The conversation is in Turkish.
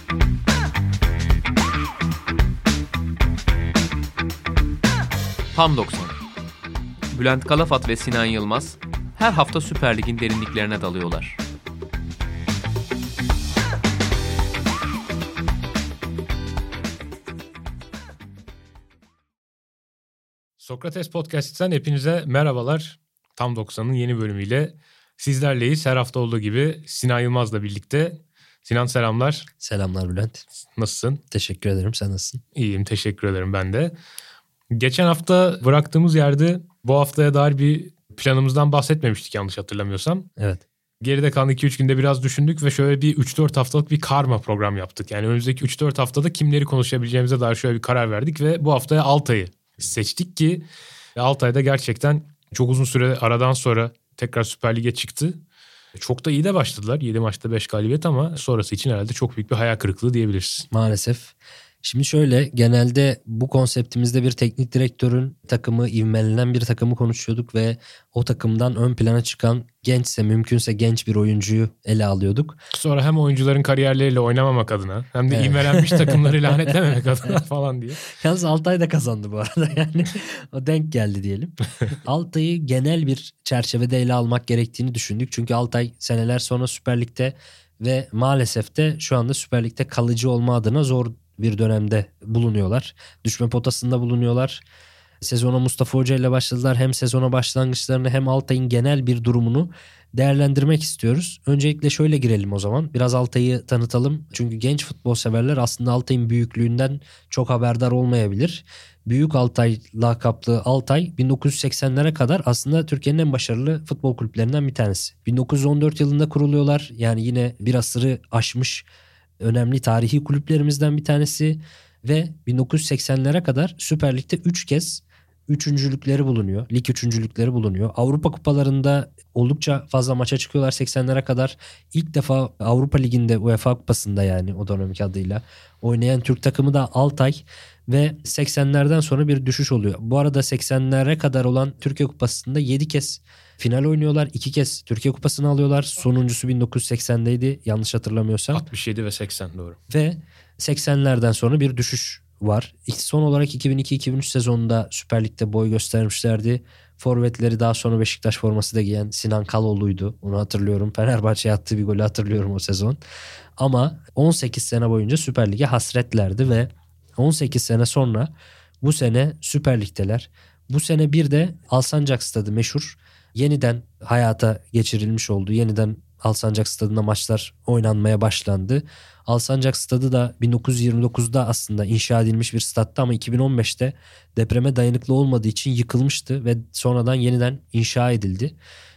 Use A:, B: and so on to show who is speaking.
A: Tam 90. Bülent Kalafat ve Sinan Yılmaz her hafta Süper Lig'in derinliklerine dalıyorlar.
B: Sokrates Podcast'ten hepinize merhabalar. Tam 90'ın yeni bölümüyle sizlerleyiz. Her hafta olduğu gibi Sinan Yılmaz'la birlikte. Sinan selamlar.
C: Selamlar Bülent.
B: Nasılsın?
C: Teşekkür ederim. Sen nasılsın?
B: İyiyim teşekkür ederim ben de. Geçen hafta bıraktığımız yerde bu haftaya dair bir planımızdan bahsetmemiştik yanlış hatırlamıyorsam.
C: Evet.
B: Geride kalan 2-3 günde biraz düşündük ve şöyle bir 3-4 haftalık bir karma program yaptık. Yani önümüzdeki 3-4 haftada kimleri konuşabileceğimize dair şöyle bir karar verdik ve bu haftaya Altay'ı seçtik ki Altay'da gerçekten çok uzun süre aradan sonra tekrar Süper Lig'e çıktı. Çok da iyi de başladılar. 7 maçta 5 galibiyet ama sonrası için herhalde çok büyük bir hayal kırıklığı diyebiliriz.
C: Maalesef. Şimdi şöyle genelde bu konseptimizde bir teknik direktörün takımı ivmelenen bir takımı konuşuyorduk ve o takımdan ön plana çıkan gençse mümkünse genç bir oyuncuyu ele alıyorduk.
B: Sonra hem oyuncuların kariyerleriyle oynamamak adına hem de
C: Evet.
B: ivmelenmiş takımları lanetlememek adına falan diye.
C: Yalnız Altay da kazandı bu arada yani o denk geldi diyelim. Altay'ı genel bir çerçevede ele almak gerektiğini düşündük. Çünkü Altay seneler sonra Süper Lig'de ve maalesef de şu anda Süper Lig'de kalıcı olma adına zor bir dönemde bulunuyorlar. Düşme potasında bulunuyorlar. Sezona Mustafa Hoca ile başladılar. Hem sezona başlangıçlarını hem Altay'ın genel bir durumunu değerlendirmek istiyoruz. Öncelikle şöyle girelim o zaman. Biraz Altay'ı tanıtalım. Çünkü genç futbol severler aslında Altay'ın büyüklüğünden çok haberdar olmayabilir. Büyük Altay lakaplı Altay 1980'lere kadar aslında Türkiye'nin en başarılı futbol kulüplerinden bir tanesi. 1914 yılında kuruluyorlar. Yani yine bir asırı aşmış önemli tarihi kulüplerimizden bir tanesi ve 1980'lere kadar Süper Lig'de 3 kez üçüncülükleri bulunuyor. Lig üçüncülükleri bulunuyor. Avrupa kupalarında oldukça fazla maça çıkıyorlar 80'lere kadar. İlk defa Avrupa Ligi'nde UEFA kupasında yani o dönemki adıyla oynayan Türk takımı da Altay ve 80'lerden sonra bir düşüş oluyor. Bu arada 80'lere kadar olan Türkiye Kupası'nda 7 kez final oynuyorlar. 2 kez Türkiye Kupası'nı alıyorlar. Sonuncusu 1980'deydi yanlış hatırlamıyorsam.
B: 67 ve 80 doğru.
C: Ve 80'lerden sonra bir düşüş var. Son olarak 2002-2003 sezonunda Süper Lig'de boy göstermişlerdi. Forvetleri daha sonra Beşiktaş forması da giyen Sinan Kaloğlu'ydu. Onu hatırlıyorum. Fenerbahçe'ye attığı bir golü hatırlıyorum o sezon. Ama 18 sene boyunca Süper Lig'e hasretlerdi ve 18 sene sonra bu sene Süper Lig'deler. Bu sene bir de Alsancak Stadı meşhur. Yeniden hayata geçirilmiş oldu. Yeniden Alsancak Stadı'nda maçlar oynanmaya başlandı. Alsancak Stadı da 1929'da aslında inşa edilmiş bir stattı ama 2015'te depreme dayanıklı olmadığı için yıkılmıştı ve sonradan yeniden inşa edildi.